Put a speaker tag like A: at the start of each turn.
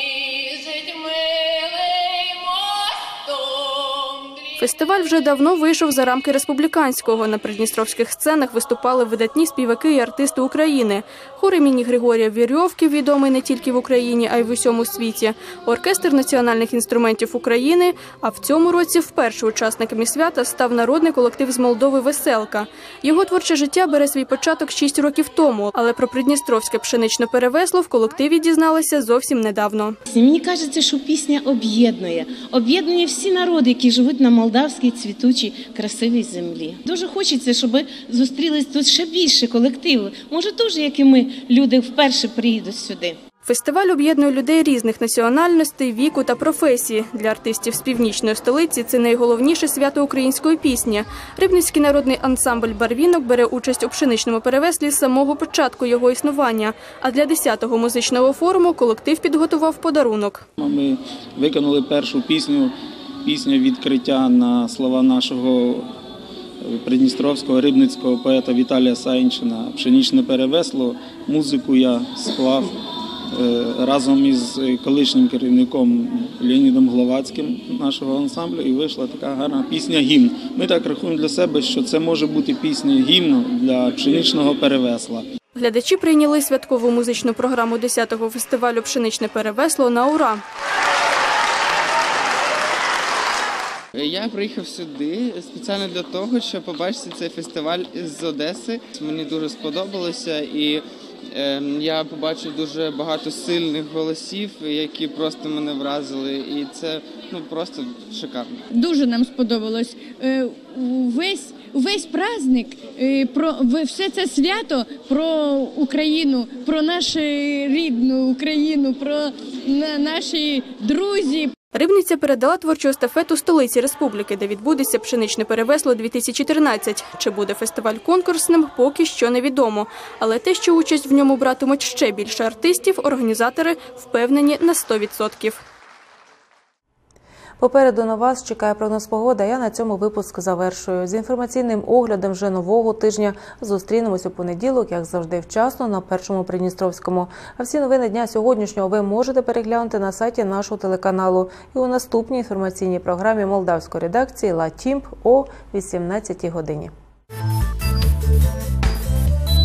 A: Фестиваль вже давно вийшов за рамки республіканського. На придністровських сценах виступали видатні співаки і артисти України. Хор імені Григорія Вірьовки, відомий не тільки в Україні, а й в усьому світі. Оркестр національних інструментів України. А в цьому році вперше учасниками свята став народний колектив з Молдови Веселка. Його творче життя бере свій початок 6 років тому, але про придністровське пшеничне перевесло в колективі дізналися зовсім недавно.
B: Мені кажеться, що пісня об'єднує, об'єднує всі народи, які живуть на молдавській цвітучій красивій землі. Дуже хочеться, щоб зустрілись тут ще більше колективів. Може, теж, як і ми, люди вперше приїдуть сюди.
A: Фестиваль об'єднує людей різних національностей, віку та професії. Для артистів з північної столиці це найголовніше свято української пісні. Рибницький народний ансамбль Барвінок бере участь у пшеничному перевеслі з самого початку його існування. А для 10-го музичного форуму колектив підготував подарунок.
C: Ми виконали першу пісню, пісню відкриття на слова нашого придністровського рибницького поета Віталія Саїнчина Пшенічне перевесло. Музику я склав е, разом із колишнім керівником Леонідом Гловацьким нашого ансамблю, і вийшла така гарна пісня гімн. Ми так рахуємо для себе, що це може бути пісня гімну для пшеничного перевесла.
A: Глядачі прийняли святкову музичну програму 10-го фестивалю Пшеничне перевесло на ура.
D: Я приїхав сюди спеціально для того, щоб побачити цей фестиваль з Одеси. Мені дуже сподобалося, і е, я побачив дуже багато сильних голосів, які просто мене вразили. І це ну просто шикарно.
E: Дуже нам сподобалось. Е, Весь весь праздник е, про все це свято про Україну, про нашу рідну Україну, про наші друзі.
A: Рибниця передала творчу естафету столиці республіки, де відбудеться пшеничне перевесло 2014. Чи буде фестиваль конкурсним, поки що невідомо. Але те, що участь в ньому братимуть ще більше артистів, організатори впевнені на 100%.
F: Попереду на вас чекає прогноз погоди. Я на цьому випуск завершую. З інформаційним оглядом вже нового тижня зустрінемось у понеділок, як завжди, вчасно на першому Придністровському. А всі новини дня сьогоднішнього ви можете переглянути на сайті нашого телеканалу і у наступній інформаційній програмі молдавської редакції Ла Тімп о 18 годині.